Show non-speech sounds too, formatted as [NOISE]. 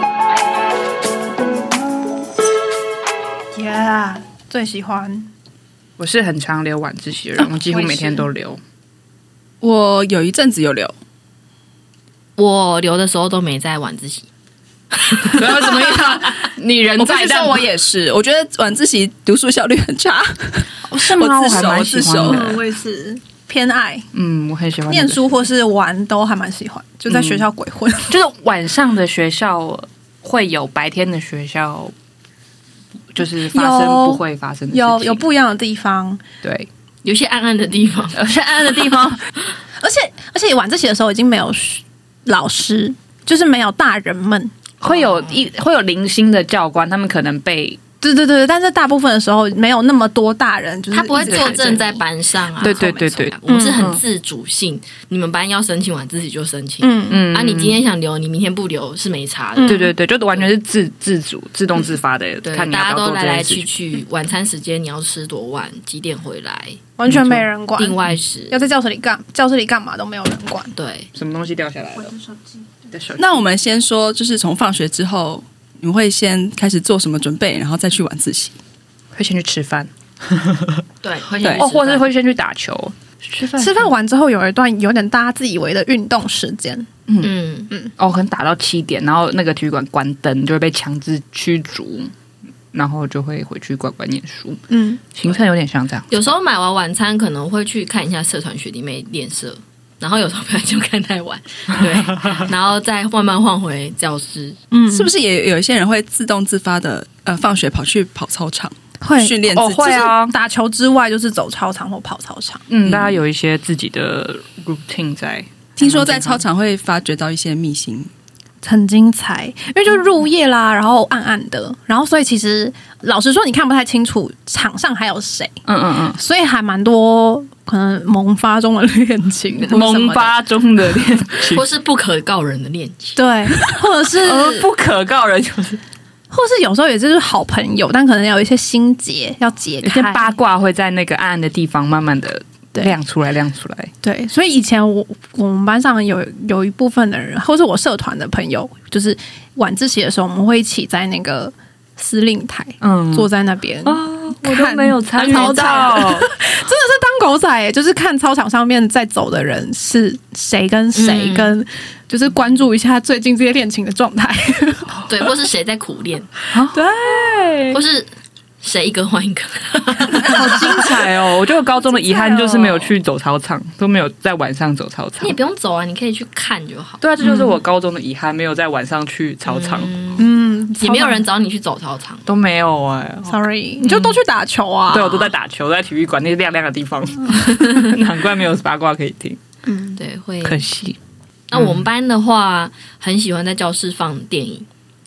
Yeah，最喜欢我是很常留晚自习的人，我几乎我也每天是都 [LAUGHS] 留。我有一阵子有留，我留的时候都没在晚自习，没有什么意思啊，你人我不在，是但说我也是，我觉得晚自习读书效率 [LAUGHS] 很差。是吗我自我还首，蛮我自喜欢首。的嗯，我也是偏爱嗯，我很喜欢念这个，书或是玩，都还蛮喜欢，就在学校鬼混。就是晚上的学校会有白天的学校，就是发生有不会发生的事情有有不一样的地方，对，有些暗暗的地方。有些暗暗的地方，而且而且晚自习的时候已经没有老师，就是没有大人们。会有一会有零星的教官，他们可能被对对对对，但是大部分的时候没有那么多大人，就 [LAUGHS] 是他不会一直坐正在班上啊，对对对没错对我们是很自主性，你们班要申请晚自习就申请，嗯嗯啊，你今天想留，你明天不留是没差的，嗯对对对，就完全是自自主、自动自发的，对，看你要大家不要都做这来来件事去情。去，晚餐时间你要吃多晚，几点回来，完全没人管，另外是要在教室里干，教室里干嘛都没有人管。对，什么东西掉下来了？你的手机。那我们先说，就是从放学之后，你们会先开始做什么准备，然后再去晚自习？会先去吃饭对，会对先去哦，吃或饭者会先去打球。吃饭吃饭完之后有一段有点大家自以为的运动时间，嗯，哦，可能打到七点，然后那个体育馆关灯，就会被强制驱逐，然后就会回去乖乖念书。嗯，行程有点像这样，有时候买完晚餐可能会去看一下社团学弟妹练社，然后有时候不小心看太晚，对，然后再慢慢换回教室，嗯是不是也有一些人会自动自发的，呃，放学跑去跑操场会训练自己？哦会啊打球之外就是走操场或跑操场，嗯，大家有一些自己的 routine 在。听说在操场会发掘到一些秘辛，很精彩，因为就入夜啦，然后暗暗的，然后所以其实老实说你看不太清楚场上还有谁，嗯嗯所以还蛮多可能萌发中的恋情，嗯，萌，发中的恋情或，是不可告人的练习。对，或者是而呃不可告人，就是或是有时候也就是好朋友，但可能有一些心结要解有些开。八卦会在那个暗暗的地方慢慢的对亮出来，亮出来。对，所以以前我我们班上有有一部分的人，或是我社团的朋友，就是晚自习的时候，我们会一起在那个司令台、嗯坐在那边，啊，我都看没有参与当狗仔 [LAUGHS] 到。当狗仔、欸就是看操场上面在走的人是谁跟谁，嗯跟就是关注一下最近这些恋情的状态。对，或是谁在苦练，对或，是谁一个换一个，好精彩哦！我觉得高中的遗憾就是没有去走操场，都没有在晚上走操场你也。不用走啊，你可以去看就好，对啊，这就是我高中的遗憾，没有在晚上去操场，嗯，也没有人找你去走操场。都没有哎、 ，sorry，你就都去打球啊。对，我都在打球，在体育馆那些亮亮的地 [LAUGHS] 方，难怪没有八卦可以听，对，会。可惜。那我们班的话，很喜欢在教室放电影，